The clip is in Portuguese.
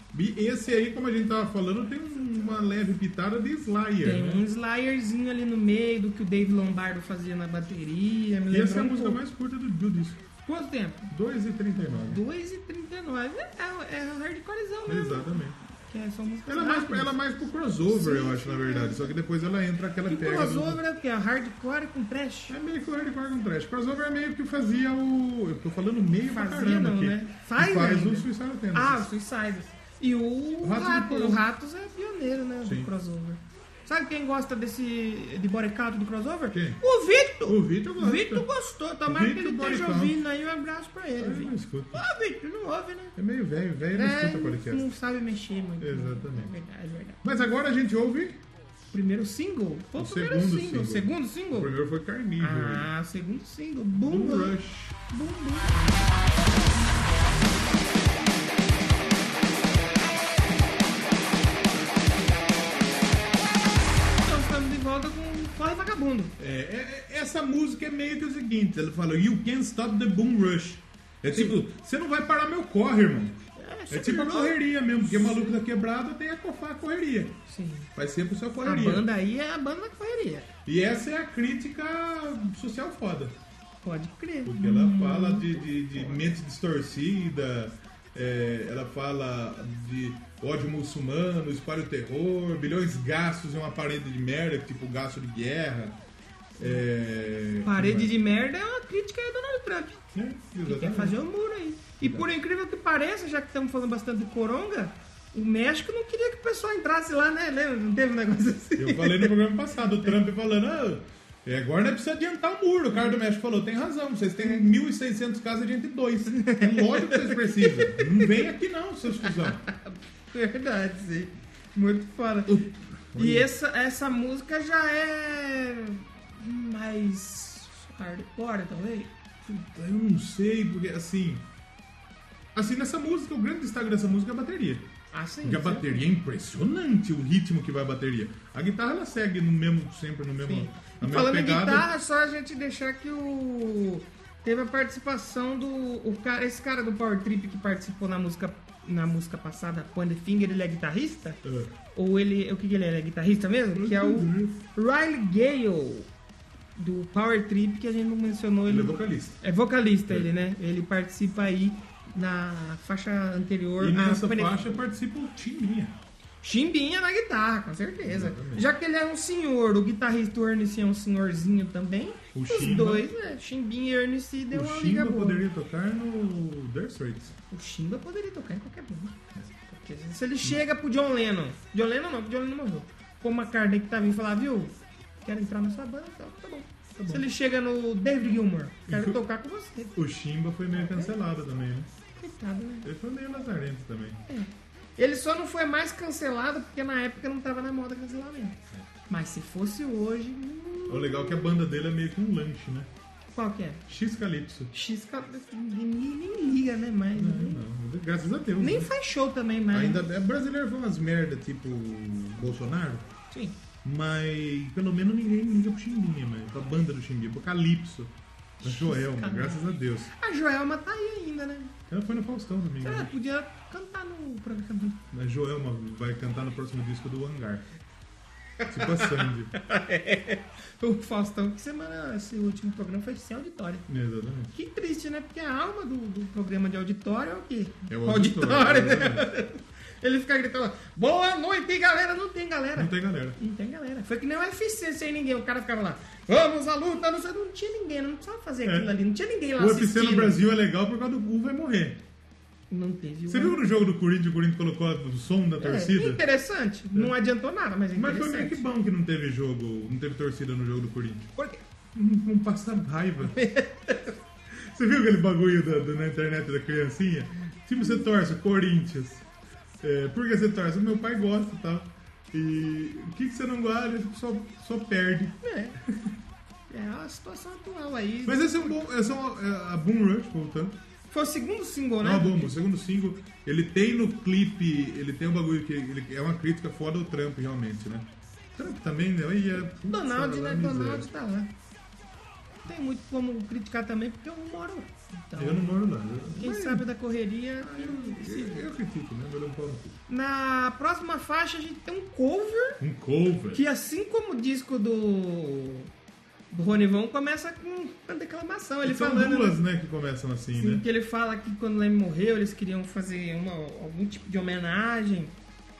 E esse aí, como a gente tava falando, tem uma leve pitada de Slayer. Tem né? um slayerzinho ali no meio do que o Dave Lombardo fazia na bateria. Me E essa é lembrou a um música pouco. mais curta do, do disco. Quanto tempo? 2h39. 2h39. É, é um hardcorezão mesmo. Exatamente. Que é só música Ela é mais, ela é mais pro crossover, eu acho, na verdade. Só que depois ela entra aquela é. E pega. do- crossover é o quê? Hardcore com trash? É meio que o hardcore com trash. Crossover é meio que fazia o. Eu tô falando meio pra Fazia caramba não, aqui. né? Faz faz ainda. o Suicide Tennis. Ah, o Suicide. E o Ratos Ratos, do Crossover. o Ratos é pioneiro, né? Sim. Do crossover. Sabe quem gosta desse. de bodycount do crossover? Quem? O Victor! O Victor gosta. Victor gostou. tá Tomara que Victor ele esteja Bodycount. ouvindo aí. Um abraço pra ele, Ele É, não Victor. escuta. Ô, Victor, não ouve, né? É meio velho, velho não É, escuta podcast. não sabe mexer muito. Exatamente. É verdade, é verdade. Mas agora a gente ouve. Primeiro single? Foi o, O primeiro segundo single. single. Segundo O single? primeiro foi Carnívoro. Ah, segundo single. Boom, Boom boom, Rush. boom, boom. Carnívoro. Então, mundo. É, é, é, essa música é meio que o seguinte: ela fala, You can't stop the boom rush. É tipo, você não vai parar meu corre, irmão. É, tipo a correria mesmo, porque maluco da quebrada tem a cofar a correria. Sim. Vai ser pro seu A correria. banda aí é a banda da correria. E essa é a crítica social foda. Pode crer. Porque ela fala de, de, de mente distorcida, é, ela fala de ódio muçulmano, espalha o terror, bilhões gastos em uma parede de merda, tipo gasto de guerra. É, Parede de merda é uma crítica aí do Donald Trump. É, Ele quer exatamente. fazer o muro aí. E por incrível que pareça, já que estamos falando bastante de coronga, o México não queria que o pessoal entrasse lá, né? Lembra? Não teve um negócio assim. Eu falei no programa passado, o Trump falando, ah, é, agora não precisa adiantar o muro. O cara do México falou, tem razão, vocês têm 1.600 casas adiante dois. É lógico que vocês precisam. Não vem aqui não, seus cuzão. Verdade, sim. Muito foda. Uh, E essa, essa música já é mais hardcore, talvez. Então, Eu não sei, porque assim. Assim, nessa música, o grande destaque dessa música é a bateria. Ah, sim. Porque a sim. bateria é impressionante o ritmo que vai a bateria. A guitarra ela segue no mesmo, sempre no mesmo. Sim. Na mesma Falando em pegada. guitarra, é só a gente deixar que o. Teve a participação do. O cara, esse cara do Power Trip que participou na música, na música passada, Panda Finger, ele é guitarrista? Ah, Ou ele. O que, que ele é? Ele é guitarrista mesmo? Que é o Riley Gale, do Power Trip, que a gente não mencionou ele ele. é vocalista. É vocalista ele, né? Ele participa aí na faixa anterior. E à nessa Panda- faixa participa o Timinha. Chimbinha na guitarra, com certeza. Já que ele é um senhor, o guitarrista o Ernest é um senhorzinho também. O os Chimba. dois, né? Chimbinha e Ernest deu O uma liga Chimba boa. poderia tocar no Dire Straits. O Chimba poderia tocar em qualquer banda. Porque se ele chega pro John Lennon. John Lennon não, porque John Lennon morreu. Como a carne que tava vindo falar, viu? Quero entrar na sua banda, tá, tá bom. Se ele chega no David Gilmour, quero tocar com você. O Chimba foi meio cancelado também, né? Coitado, né? Ele foi meio lazarento também. Ele só não foi mais cancelado porque na época não tava na moda cancelamento. Mas se fosse hoje. hum, O legal é que a banda dele é meio que um lanche, né? Qual que é? X Calypso. X cara, ninguém nem liga, né? Mas nem, Não, graças a Deus. nem né? faz show também, mas. Ainda é brasileiro foi umas merda, tipo Bolsonaro, Sim. mas pelo menos ninguém liga pro Chimbinha, mano. Pra banda do Chimbinha, pro Calypso. Pra Joel, mano, graças a Deus. A Joelma tá aí ainda, né? Ela foi no Faustão também, Será né? que podia cantar no programa? A Joelma vai cantar no próximo disco do Hangar. Tipo a Sandy. O Faustão, que semana, esse último programa foi sem auditório. É, Exatamente. Que triste, né? Porque a alma do, do programa de auditório é o quê? É o auditório, é. né? Ele fica gritando lá, boa noite, galera! Não tem galera. Não tem galera. Não tem galera. Foi que nem o UFC sem ninguém. O cara ficava lá, vamos à luta, não sei. Não tinha ninguém, não precisava fazer É. aquilo ali. Não tinha ninguém lá O UFC assistindo. no Brasil é legal por causa do Gu vai morrer. Não teve. Você um- viu no jogo do Corinthians, o Corinthians colocou o som da É, torcida? interessante. Não adiantou nada, mas é Mas interessante. foi meio que bom que não teve jogo, não teve torcida no jogo do Corinthians. Por quê? Não passa raiva. Você viu aquele bagulho da- da- na internet da criancinha? Tipo, você torce, o Corinthians. É, por que você torce? Meu pai gosta e tal. E o que, que você não gosta? Só, só perde. É. É a situação atual aí. Mas esse é um bom. Essa é uma, é a Boom Rush, voltando. Foi o segundo single, né? Não, a Boom, o Ah, segundo single. Ele tem no clipe. Ele tem um bagulho que ele, é uma crítica foda ao Trump, realmente, né? Trump também, né? Olha, Donald, putz, né? ela miséria. Donald tá lá. Não Tem muito como criticar também, porque eu não moro. lá. Então, Eu não moro lá. Eu, quem sabe da correria. eu, eu critico, né? Meu pau no cu. Na próxima faixa a gente tem um cover Um cover. que, assim como o disco do. Do Ronivon começa com uma declamação. Ele São falando. né? duas, né, que começam assim, Sim, né? que ele fala que quando Leme morreu, eles queriam fazer uma, algum tipo de homenagem